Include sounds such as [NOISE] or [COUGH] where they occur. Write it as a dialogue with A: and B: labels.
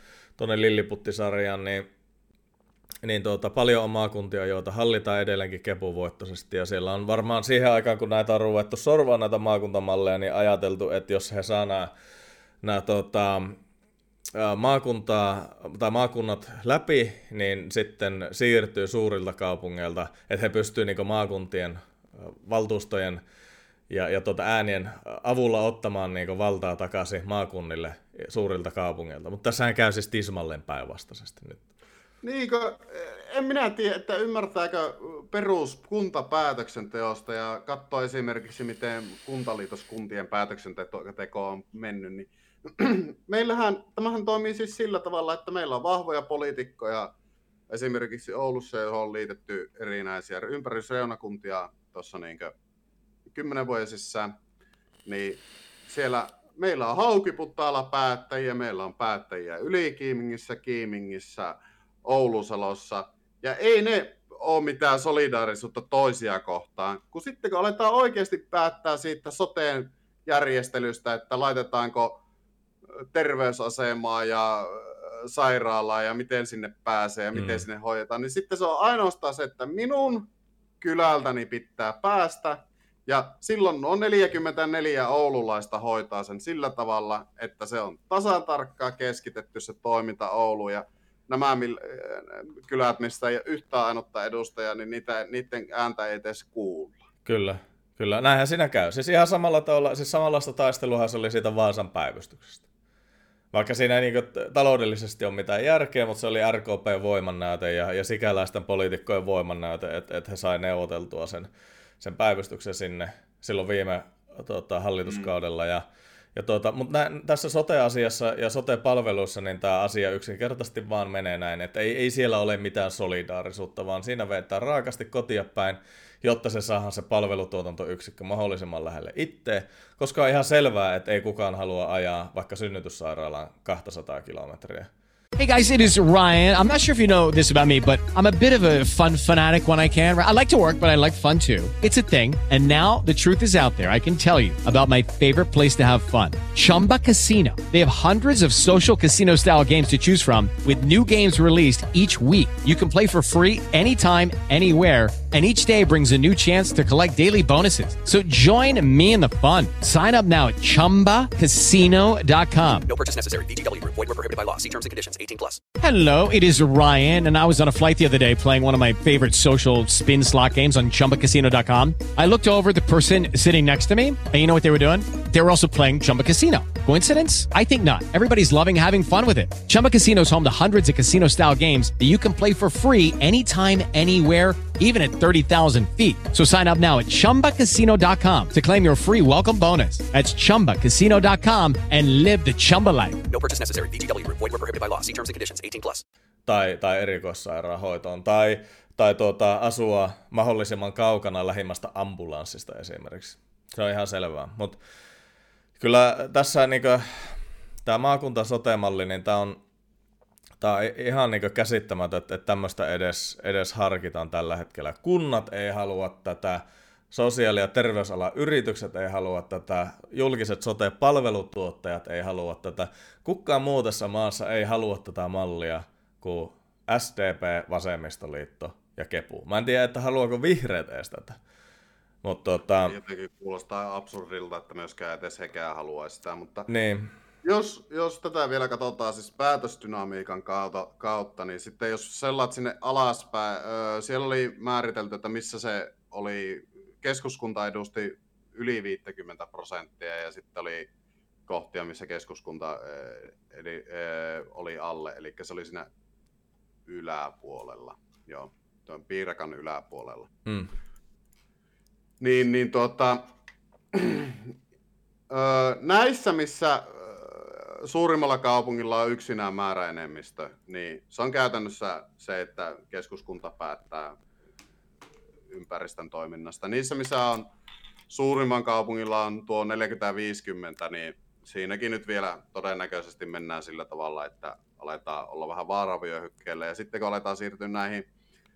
A: tuonne Lilliputtisarjaan, niin, niin tuota, paljon on maakuntia, joita hallitaan edelleenkin kepuvoittoisesti, ja siellä on varmaan siihen aikaan, kun näitä on ruvettu sorvaa näitä maakuntamalleja, niin ajateltu, että jos he saa nämä, nämä tuota, maakuntaa, tai maakunnat läpi, niin sitten siirtyy suurilta kaupungeilta, että he pystyvät niin maakuntien valtuustojen ja, ja tuota äänien avulla ottamaan niin valtaa takaisin maakunnille suurilta kaupungeilta. Mutta tässähän käy siis tismalleen päinvastaisesti nyt.
B: Niinkö, en minä tiedä, että ymmärtääkö peruskuntapäätöksenteosta ja katsoo esimerkiksi, miten kuntaliitoskuntien päätöksenteko on mennyt, niin [CLEARS THROAT] meillähän, tämähän toimii siis sillä tavalla, että meillä on vahvoja poliitikkoja, esimerkiksi Oulussa, johon on liitetty erinäisiä ympärysreunakuntia tuossa niin kymmenen vuoden sisään, niin siellä meillä on Haukiputtaalla päättäjiä, meillä on päättäjiä Ylikiimingissä, Kiimingissä, Oulusalossa, ja ei ne ole mitään solidaarisuutta toisia kohtaan, kun sitten kun aletaan oikeasti päättää siitä soteen järjestelystä, että laitetaanko terveysasemaa ja sairaalaa ja miten sinne pääsee ja miten
A: Mm.
B: sinne hoidetaan, niin sitten se on ainoastaan se, että minun kylältäni pitää päästä ja silloin on 44 oululaista hoitaa sen sillä tavalla, että se on tasan tarkkaa keskitetty se toiminta Ouluun ja nämä mil- kylät, mistä ei ole yhtään ainutta edustajaa, niin niitä, niiden ääntä ei edes kuulla.
A: Kyllä, kyllä. Näinhän siinä käy. Siis ihan samalla tavalla, siis samanlaista taisteluhan se oli siitä Vaasan päivystyksestä. Vaikka siinä ei niin taloudellisesti ole mitään järkeä, mutta se oli RKP voimannäyte ja, ja sikäläisten poliitikkojen voimannäyte, että, että he sai neuvoteltua sen, sen päivystyksen sinne silloin viime tota, hallituskaudella. Mm. Ja, ja tuota, mutta nä, tässä sote-asiassa ja sote-palveluissa niin tämä asia yksinkertaisesti vaan menee näin, että ei, ei siellä ole mitään solidaarisuutta, vaan siinä vetää raakasti kotia päin, jotta se saadaan se palvelutuotantoyksikkö mahdollisimman lähelle itse, koska on ihan selvää, että ei kukaan halua ajaa vaikka synnytyssairaalaan 200 kilometriä.
C: Hey guys, it is Ryan. I'm not sure if you know this about me, but I'm a bit of a fun fanatic when I can. I like to work, but I like fun too. It's a thing. And now the truth is out there. I can tell you about my favorite place to have fun Chumba Casino. They have hundreds of social casino style games to choose from, with new games released each week. You can play for free anytime, anywhere. And each day brings a new chance to collect daily bonuses. So join me in the fun. Sign up now at chumbacasino.com.
D: No purchase necessary. Group. Void were prohibited by law. See terms and conditions. 18 plus.
C: Hello, it is Ryan, and I was on a flight the other day playing one of my favorite social spin slot games on chumbacasino.com. I looked over at the person sitting next to me, and you know what they were doing? They were also playing Chumba Casino. Coincidence? I think not. Everybody's loving having fun with it. Chumba Casino is home to hundreds of casino style games that you can play for free anytime, anywhere, even at 30,000 feet. So sign up now at chumbacasino.com to claim your free welcome bonus. That's chumbacasino.com and live the Chumba life.
D: No purchase necessary. VGW Group. Void were prohibited by law. See terms and conditions. 18 plus.
A: Tai, tai erikoissairaanhoitoon. Tai, tai tuota, asua mahdollisimman kaukana lähimmästä ambulanssista esimerkiksi. Se on ihan selvää. Mutta kyllä tässä niin tämä maakunta sote-malli, niin tämä on, tää on ihan niin käsittämätöntä, että, että tämmöistä edes, edes harkitaan tällä hetkellä. Kunnat ei halua tätä, sosiaali- ja terveysalan yritykset ei halua tätä, julkiset sote-palvelutuottajat ei halua tätä, kukaan muu tässä maassa ei halua tätä mallia kuin SDP, Vasemmistoliitto ja Kepu. Mä en tiedä, että haluaako vihreät edes tätä. Mutta tota...
B: Jotenkin kuulostaa absurdilta, että myöskään edes hekään haluaisi sitä, mutta
A: Niin.
B: Jos, jos tätä vielä katsotaan siis päätösdynamiikan kautta, kautta niin sitten jos sellaat sinne alaspäin, öö, siellä oli määritelty, että missä se oli, keskuskunta edusti yli 50 prosenttia ja sitten oli kohtia, missä keskuskunta eli, öö, oli alle, eli se oli siinä yläpuolella, joo, tuon piirakan yläpuolella.
A: Mm.
B: Niin, niin tuota, öö, näissä, missä suurimmalla kaupungilla on yksinään määräenemmistö, niin se on käytännössä se, että keskuskunta päättää ympäristön toiminnasta. Niissä, missä on suurimman kaupungilla on tuo 40-50, niin siinäkin nyt vielä todennäköisesti mennään sillä tavalla, että aletaan olla vähän vaaravyöhykkeellä. Ja sitten kun aletaan siirtyä näihin